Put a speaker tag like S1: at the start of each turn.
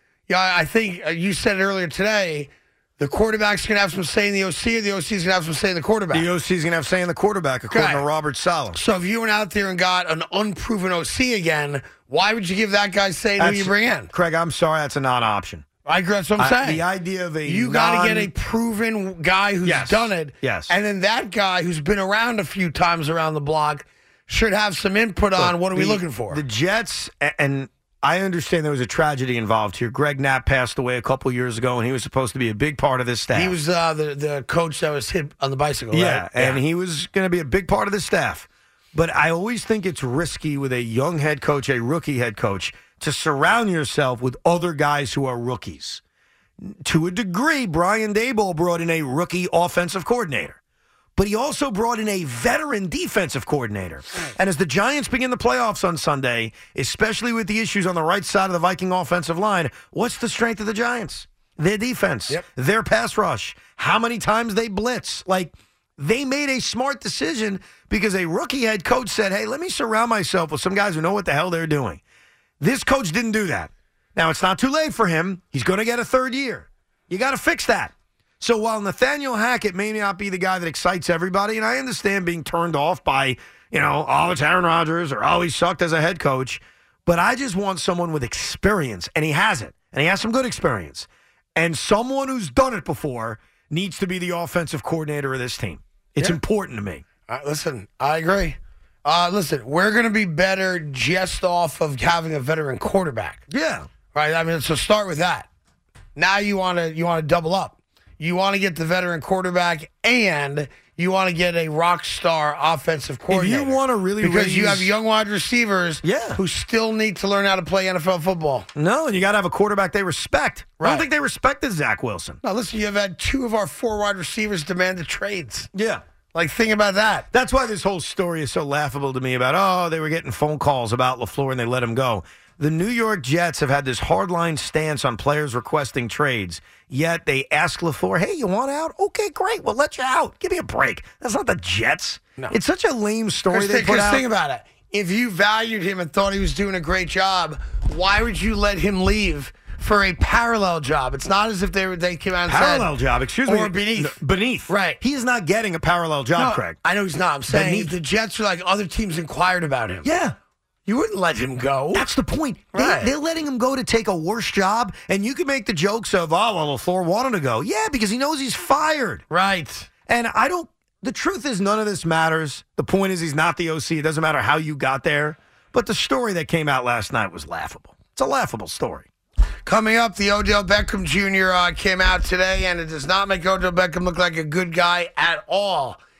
S1: Yeah, I I think uh, you said it earlier today. The quarterback's going to have some say in the OC, or the OC's going to have some say in the quarterback.
S2: The OC's going to have say in the quarterback, according
S1: Okay.
S2: to Robert Sala.
S1: so if you went out there and got an unproven OC again, why would you give that guy say in who
S2: That's-
S1: you bring in?
S2: Craig, I'm sorry, that's a non-option.
S1: I agree. That's what I'm
S2: I-
S1: saying.
S2: the idea of a
S1: you got to
S2: non-
S1: get a proven guy who's
S2: Yes.
S1: done it.
S2: Yes.
S1: And then that guy who's been around a few times around the block should have some input on what are we
S2: The-
S1: looking for.
S2: The Jets, a- and I understand there was a tragedy involved here. Greg Knapp passed away a couple years ago, and he was supposed to be a big part of this staff.
S1: He was uh, the the coach that was hit on the bicycle.
S2: yeah,
S1: right?
S2: and he was going to be a big part of the staff. But I always think it's risky with a young head coach, a rookie head coach, to surround yourself with other guys who are rookies. To a degree, Brian Dayball brought in a rookie offensive coordinator. but he also brought in a veteran defensive coordinator. And as the Giants begin the playoffs on Sunday, especially with the issues on the right side of the Viking offensive line, what's the strength of the Giants? Their defense,
S1: Yep.
S2: their pass rush, how many times they blitz. Like, they made a smart decision because a rookie head coach said, hey, let me surround myself with some guys who know what the hell they're doing. This coach didn't do that. Now, it's not too late for him. He's going to get a third year. You got to fix that. So while Nathaniel Hackett may not be the guy that excites everybody, and I understand being turned off by, you know, oh, it's Aaron Rodgers or oh, he sucked as a head coach, but I just want someone with experience, and he has it, and he has some good experience. And someone who's done it before needs to be the offensive coordinator of this team. It's important to me.
S1: All right, listen, I agree. Uh, listen, we're going to be better just off of having a veteran quarterback,
S2: Yeah.
S1: right? I mean, so start with that. Now you want to you want to double up. You want to get the veteran quarterback, and you want to get a rock star offensive coordinator.
S2: wanna really
S1: because you
S2: raise-
S1: have young wide receivers
S2: Yeah.
S1: who still need to learn how to play NFL football.
S2: No, and you got to have a quarterback they respect. I
S1: Right.
S2: don't think they respected Zach Wilson.
S1: Now, listen, you have had two of our four wide receivers demand the trades.
S2: Yeah.
S1: Like, think about that.
S2: That's why this whole story is so laughable to me about, oh, they were getting phone calls about LaFleur and they let him go. The New York Jets have had this hardline stance on players requesting trades, yet they ask LaFleur, hey, you want out? Okay, great. We'll let you out. Give me a break. That's not the Jets. No. It's such a lame story
S1: Because
S2: they
S1: think,
S2: put
S1: 'cause
S2: out.
S1: think about it. If you valued him and thought he was doing a great job, why would you let him leave for a parallel job? It's not as if they were, they came out and
S2: parallel
S1: said,
S2: job, excuse me.
S1: or beneath.
S2: No, beneath.
S1: Right.
S2: He is not getting a parallel job,
S1: No,
S2: Craig.
S1: I know he's not. I'm saying
S2: Beneath.
S1: the Jets are like other teams inquired about him.
S2: yeah.
S1: You wouldn't let him go.
S2: That's the point. They,
S1: Right.
S2: They're letting him go to take a worse job, and you can make the jokes of, oh, well, LaFleur wanted to go. Yeah, because he knows he's fired.
S1: right.
S2: And I don't, the truth is, none of this matters. The point is, he's not the OC. It doesn't matter how you got there. But the story that came out last night was laughable. It's a laughable story.
S1: Coming up, the Odell Beckham Jr. Uh, came out today, and it does not make Odell Beckham look like a good guy at all.